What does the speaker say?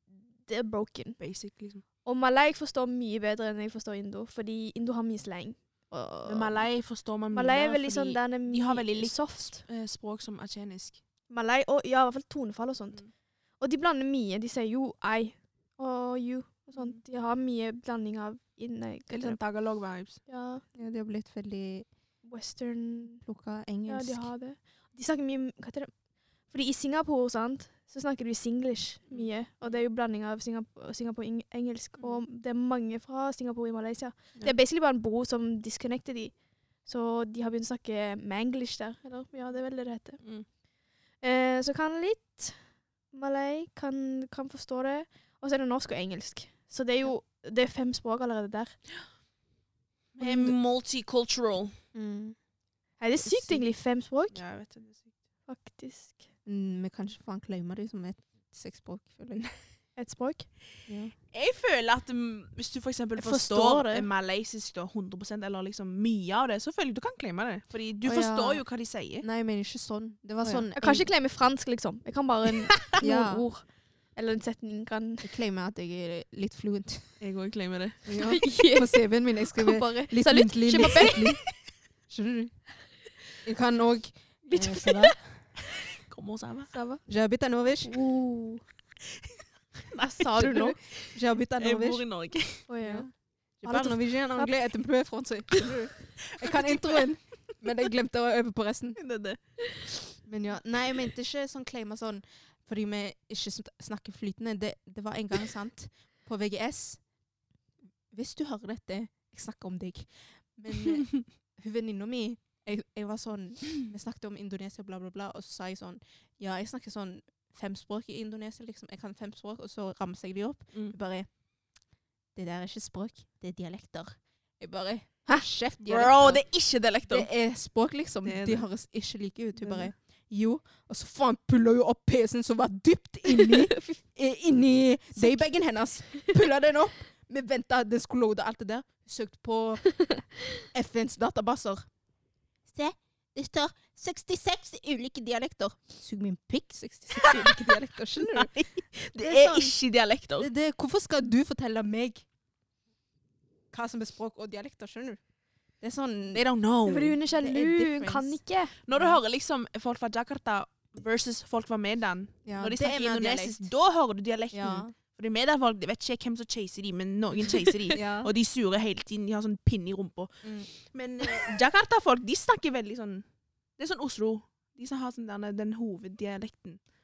Det er broken. Basic, liksom. Og malay jeg forstår mye bedre enn jeg forstår indo, fordi indo har mye slang. Og Men malay forstår man mye. malay er veldig sånn fordi, den er de har mye veldig likt- soft. eh, Språk som atsjenisk. Malay, og ja, i hvert fall tonefall og sånt. Mm. Og de blander mye. De sier jo I og you og sånt. De har mye blanding av inne... Det er litt sånn dagalog-vibes. Ja, Ja, de har blitt veldig western plukka engelsk. Ja, de har det. De snakker mye om- Hva heter det? Fordi i Singapore sant, så snakker de singlish mye. Og det er jo blanding av Singapore, Singapore eng- engelsk. Og det er mange fra Singapore i Malaysia. Det er basically bare en bro som disconnecter de. Så de har begynt å snakke manglish der. Eller ja, det er vel det det heter. Mm. Eh, så kan litt malay, kan, kan forstå det. Og så er det norsk og engelsk. Så det er jo det er fem språk allerede der. Eh, Multicultural. Mm. Nei, det er sykt egentlig. Fem språk, Ja, jeg vet det. det er sykt. faktisk. Mm, vi kan ikke faen glemme det som et sexspråk, føler jeg. Ett språk. Ja. Jeg føler at mm, hvis du for eksempel Jeg forstår, forstår det. malaysisk da, 100 eller liksom mye av det, så føler jeg du kan klemme det. Fordi du Å, ja. forstår jo hva de sier. Nei, jeg mener ikke sånn. Det var Å, ja. sånn Jeg kan ikke glemme fransk, liksom. Jeg kan bare en, noen Ja. ord. Eller en setning kan Jeg claimer at jeg er litt fluent. Jeg òg klemmer det. Ja. Jeg På CV-en min jeg skriver kan bare litt Salut, muntlig, je litt skriftlig. m'appelle- Skjønner du? Jeg kan eh, òg Litt Kommer oss over. Ça va? Jabita Novish. Oh. Hva sa du nå? Jabita Jeg bor Novish. i Norge. Å ja. Je parle norvégien, anglais, et un peu français. Skjønner du? Jeg kan introen, men jeg glemte å øve på resten. Det er det. Men ja, Nei, jeg mente ikke sånn claima sånn fordi vi ikke sn- snakker flytende. Det, det var en gang, sant, på VGS Hvis du hører dette Jeg snakker om deg. Men eh, hun venninna mi jeg, jeg var sånn Vi snakket om Indonesia, bla, bla, bla, og så sa jeg sånn Ja, jeg snakker sånn fem språk i Indonesia, liksom. Jeg kan fem språk, og så ramser jeg de opp. Mm. Hun bare Det der er ikke språk, det er dialekter. Jeg bare Hæ? Kjeft, Bro, dialekter. det er ikke dialekter. Det er språk, liksom. Det er De det. høres ikke like ut. Det er Hun bare Jo. Og så faen puller hun opp PC-en som var dypt inni, eh, inni daybagen hennes. Pulla den opp. Vi venta den skulle loade alt det der. Søkte på FNs databaser. Se, det står 66 ulike dialekter. Sug min pikk. 66 ulike dialekter, skjønner du? Det er er sånn. ikke dialekter. Det, det, hvorfor skal du fortelle meg hva som er språk og dialekter, skjønner du? Det er sånn They don't know. Fordi hun er Det er sjalu. Hun difference. kan ikke. Når du hører liksom folk fra Jakarta versus folk fra Medan, Ja, når de det er snakker mer indonesisk, dialekt. da hører du dialekten. Ja. Fordi Medan-folk de vet ikke hvem som chaser de, men noen chaser de. Ja. Og de er sure hele tiden. De har sånn pinne i rumpa. Mm. Men eh, Jakarta-folk de snakker veldig sånn Det er sånn Oslo. De som har sånn derne, den hoveddialekten.